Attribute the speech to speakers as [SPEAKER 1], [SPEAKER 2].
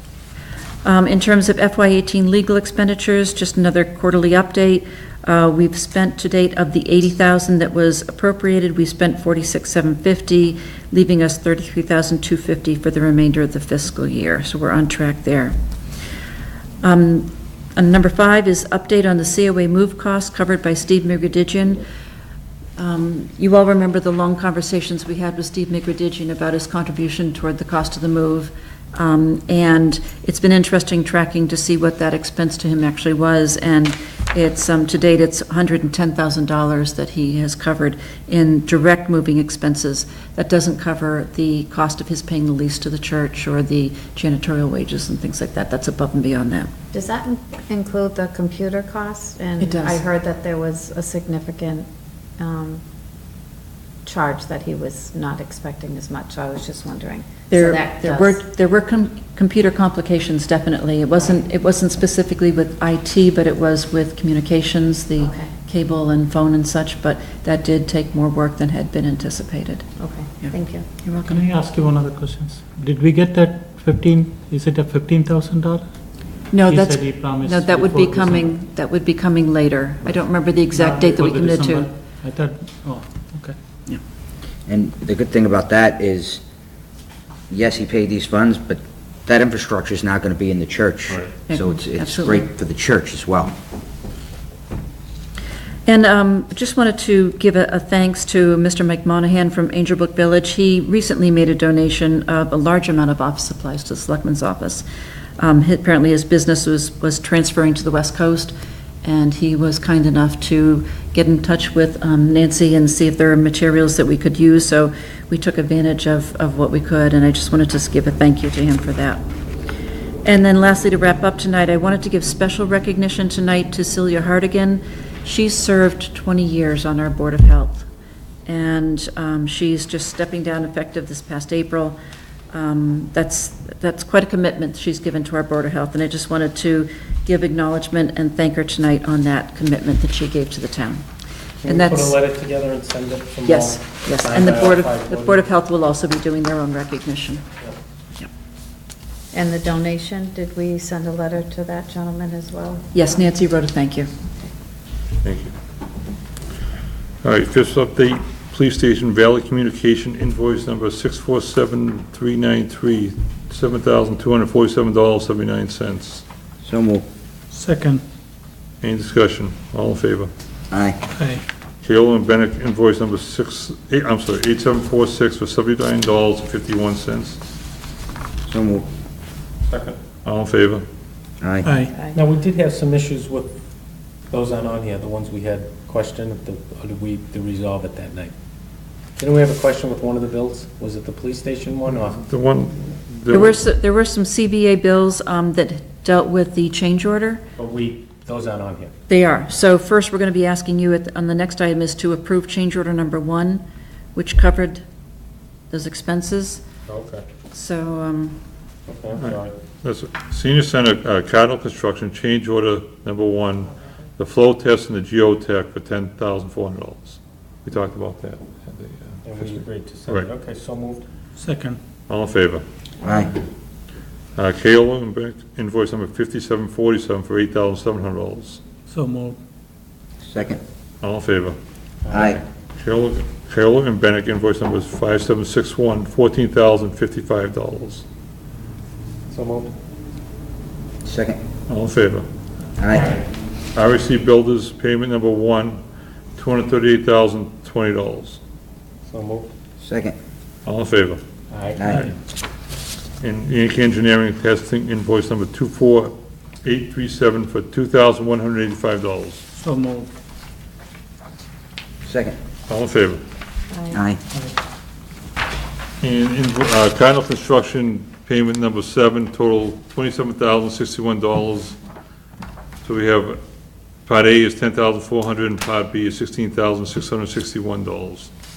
[SPEAKER 1] Um, In terms of FY18 legal expenditures, just another quarterly update. Uh, We've spent to date of the 80,000 that was appropriated, we spent 46,750, leaving us 33,250 for the remainder of the fiscal year. So we're on track there. Um, And number five is update on the COA move costs covered by Steve Mirgadigian. Um, You all remember the long conversations we had with Steve Migradigian about his contribution toward the cost of the move. Um, And it's been interesting tracking to see what that expense to him actually was. And it's, um, to date, it's $110,000 that he has covered in direct moving expenses. That doesn't cover the cost of his paying the lease to the church or the janitorial wages and things like that. That's above and beyond that.
[SPEAKER 2] Does that in- include the computer costs?
[SPEAKER 1] It does.
[SPEAKER 2] And I heard that there was a significant um, charge that he was not expecting as much, so I was just wondering. So
[SPEAKER 1] There,
[SPEAKER 2] that
[SPEAKER 1] there
[SPEAKER 2] does-
[SPEAKER 1] were, there were com- computer complications, definitely. It wasn't, it wasn't specifically with IT, but it was with communications, the
[SPEAKER 2] Okay.
[SPEAKER 1] cable and phone and such, but that did take more work than had been anticipated.
[SPEAKER 2] Okay,
[SPEAKER 1] Yeah.
[SPEAKER 2] thank you.
[SPEAKER 1] You're
[SPEAKER 3] Can I ask you one other question? Did we get that 15, is it a $15,000?
[SPEAKER 1] No,
[SPEAKER 3] He
[SPEAKER 1] that's,
[SPEAKER 3] said he promised
[SPEAKER 1] no, that would be
[SPEAKER 3] before December.
[SPEAKER 1] coming, that would be coming later. I don't remember the exact date that we
[SPEAKER 3] Before Uh, the
[SPEAKER 1] committed to.
[SPEAKER 3] December? I thought, oh, okay.
[SPEAKER 4] And the good thing about that is, yes, he paid these funds, but that infrastructure is not going to be in the church.
[SPEAKER 1] Right.
[SPEAKER 4] So it's, it's
[SPEAKER 1] Absolutely.
[SPEAKER 4] great for the church as well.
[SPEAKER 1] And um, just wanted to give a a thanks to Mr. Mike Monahan from Angel Book Village. He recently made a donation of a large amount of office supplies to the Selectman's office. Um, he- Apparently, his business was, was transferring to the West Coast, and he was kind enough to get in touch with um, Nancy and see if there are materials that we could use, so we took advantage of, of what we could, and I just wanted to give a thank you to him for that. And then lastly, to wrap up tonight, I wanted to give special recognition tonight to Celia Hardigan. She served 20 years on our Board of Health, and um, she's just stepping down effective this past April. Um, That's, that's quite a commitment she's given to our Board of Health, and I just wanted to give acknowledgement and thank her tonight on that commitment that she gave to the town.
[SPEAKER 5] Can
[SPEAKER 1] And
[SPEAKER 5] we put
[SPEAKER 1] that's,
[SPEAKER 5] a letter together and send it from all?
[SPEAKER 1] yes, yes, and
[SPEAKER 5] signed
[SPEAKER 1] the
[SPEAKER 5] by all
[SPEAKER 1] Board of,
[SPEAKER 5] five
[SPEAKER 1] the
[SPEAKER 5] board
[SPEAKER 1] Board of Health will also be doing their own recognition.
[SPEAKER 2] And the donation, did we send a letter to that gentleman as well?
[SPEAKER 1] Yes, Nancy wrote a thank you.
[SPEAKER 6] Thank you. All right, fifth update, police station Valley Communication invoice number 647-393, $7,247.79.
[SPEAKER 4] So move.
[SPEAKER 3] Second.
[SPEAKER 6] Any discussion? All in favor?
[SPEAKER 4] Aye.
[SPEAKER 3] Aye.
[SPEAKER 6] Kayla and Bennett invoice number 6, eight- I'm sorry, 8746 for $79.51.
[SPEAKER 4] So move.
[SPEAKER 6] All in favor?
[SPEAKER 4] Aye.
[SPEAKER 3] Aye.
[SPEAKER 5] of- Now, we did have some issues with, those aren't on here, the ones we had questioned, the- or did we did resolve it that night? Didn't we have a question with one of the bills? Was it the police station one or?
[SPEAKER 6] The one,
[SPEAKER 1] There were,
[SPEAKER 6] the
[SPEAKER 1] s- there were some CBA bills um, that dealt with the change order.
[SPEAKER 5] But we, those aren't on here.
[SPEAKER 1] They are. So first, we're going to be asking you, at- on the next item, is to approve change order number one, which covered those expenses.
[SPEAKER 5] Okay,
[SPEAKER 1] So, um,
[SPEAKER 5] okay, I'm sorry.
[SPEAKER 6] that's senior center uh, Cardinal Construction change order number one, the flow test and the geotech for $10,400. We talked about that. at the, uh,
[SPEAKER 5] And we agreed to send it,
[SPEAKER 6] Right.
[SPEAKER 5] okay, so moved.
[SPEAKER 3] Second.
[SPEAKER 6] All in favor?
[SPEAKER 4] Aye.
[SPEAKER 6] Uh, Kayla and Bennett invoice number 5747 for $8,700.
[SPEAKER 3] So moved.
[SPEAKER 4] Second.
[SPEAKER 6] All in favor?
[SPEAKER 4] Aye.
[SPEAKER 6] Kayla Kayla and Bennett invoice number 5761, $14,055.
[SPEAKER 5] So moved.
[SPEAKER 4] Second.
[SPEAKER 6] All in favor?
[SPEAKER 4] Aye.
[SPEAKER 6] REC Builders payment number one, $238,020.
[SPEAKER 5] So moved.
[SPEAKER 4] Second.
[SPEAKER 6] All in favor?
[SPEAKER 4] Aye.
[SPEAKER 6] And Yankee Engineering Testing invoice number 24837 for $2,185.
[SPEAKER 3] So moved.
[SPEAKER 4] Second.
[SPEAKER 6] All in favor?
[SPEAKER 4] Aye.
[SPEAKER 6] And invo- uh, Cardinal Construction payment number seven, total $27,061. So we have, part A is $10,400 and part B is $16,661.